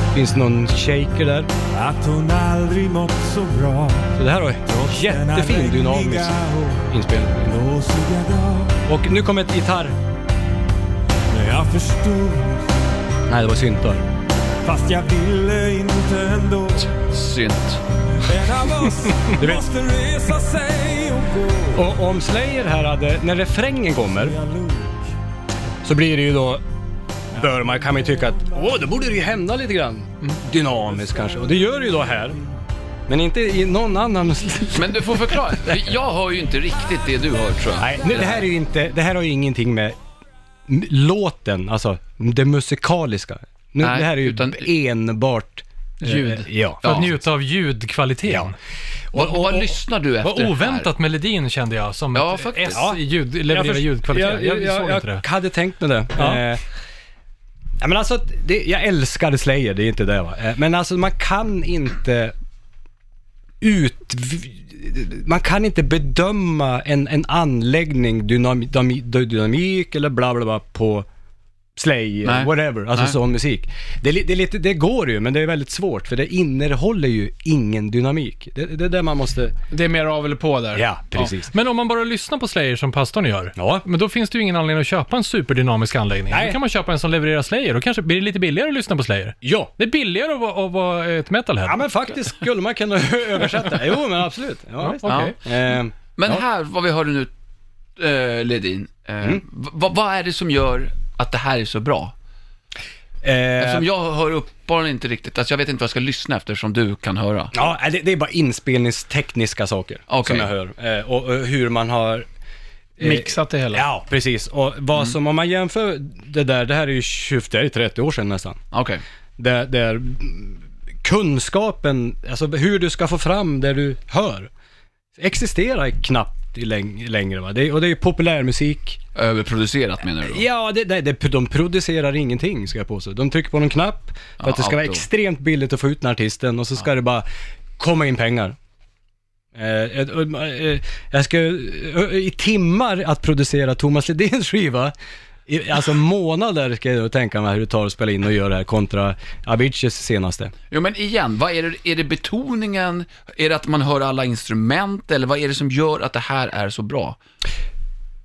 finns någon shaker där. att hon aldrig mått så bra Så det här har jättefin dynamisk inspelning. Blåsiga dag Och nu kommer ett gitarr... När jag förstod Nej, det var syntar. Fast jag ville inte ändå Synt. En av oss måste resa sig och gå Och om Slayer här hade, när refrängen kommer, Jag log så blir det ju då bör man kan man ju tycka att åh, då borde det ju hända lite grann. Dynamiskt kanske. Och det gör det ju då här. Men inte i någon annan... Men du får förklara. Jag hör ju inte riktigt det du hör tror jag. Nej, nu, det här är ju inte, det här har ju ingenting med m- låten, alltså det musikaliska. Nu, Nej, det här är ju utan- enbart... eh, Ljud. Ja. För att Ja. njuta av ljudkvaliteten. Vad, vad lyssnar du efter Vad här? oväntat med Ledin kände jag, som Ja, ett faktiskt. S i ljud, leverera först- ljudkvalitet. Jag, jag, såg jag inte det. hade tänkt med det. Ja. Eh, ja, men alltså, det, jag älskar Slayer, det är inte det va. Eh, men alltså man kan inte ut... Man kan inte bedöma en, en anläggning, dynam, dynami, dynamik eller bla bla bla på Slayer, Nej. whatever, alltså Nej. sån musik. Det, är li- det, är lite, det går ju, men det är väldigt svårt för det innehåller ju ingen dynamik. Det, det är det man måste... Det är mer av eller på där. Ja, precis. Men om man bara lyssnar på Slayer som pastorn gör, Ja. men då finns det ju ingen anledning att köpa en superdynamisk anläggning. Nej. Då kan man köpa en som levererar Slayer, och kanske blir det lite billigare att lyssna på Slayer. ja. Det är billigare att vara, att vara eh, ett metalhead. Ja men faktiskt skulle man kunna översätta. Jo men absolut. Ja, visst. Okej. Ja. Eh, Men här, vad vi hörde nu, eh, Ledin. Eh, v- vad, vad är det som gör att det här är så bra? Eftersom eh, jag hör uppenbarligen inte riktigt, alltså jag vet inte vad jag ska lyssna efter som du kan höra. ja, det, det är bara inspelningstekniska saker Okej. som jag hör. Eh, och, och hur man har... eh, Mixat det hela. Ja, precis. Och vad Mm. som, om man jämför det där, det här är ju 20, det är 30 år sedan nästan. Okej. Där, där mm, kunskapen, alltså hur du ska få fram det du hör, existerar knappt i läng- längre va. Det, är- och det är ju populärmusik. Överproducerat menar du då? Ja, det, det, det, de producerar ingenting ska jag påstå. De trycker på någon knapp för Ja, att det ska vara auto. extremt billigt att få ut den artisten och så ska det bara komma in pengar. Eh, ett- och, eh, jag ska eh, i timmar att producera Thomas Ledins skiva, i, alltså månader ska jag då tänka mig hur det tar att spela in och göra det här kontra Aviciis senaste. Jo men igen, vad är det, är det betoningen? Är det att man hör alla instrument? Eller vad är det som gör att det här är så bra?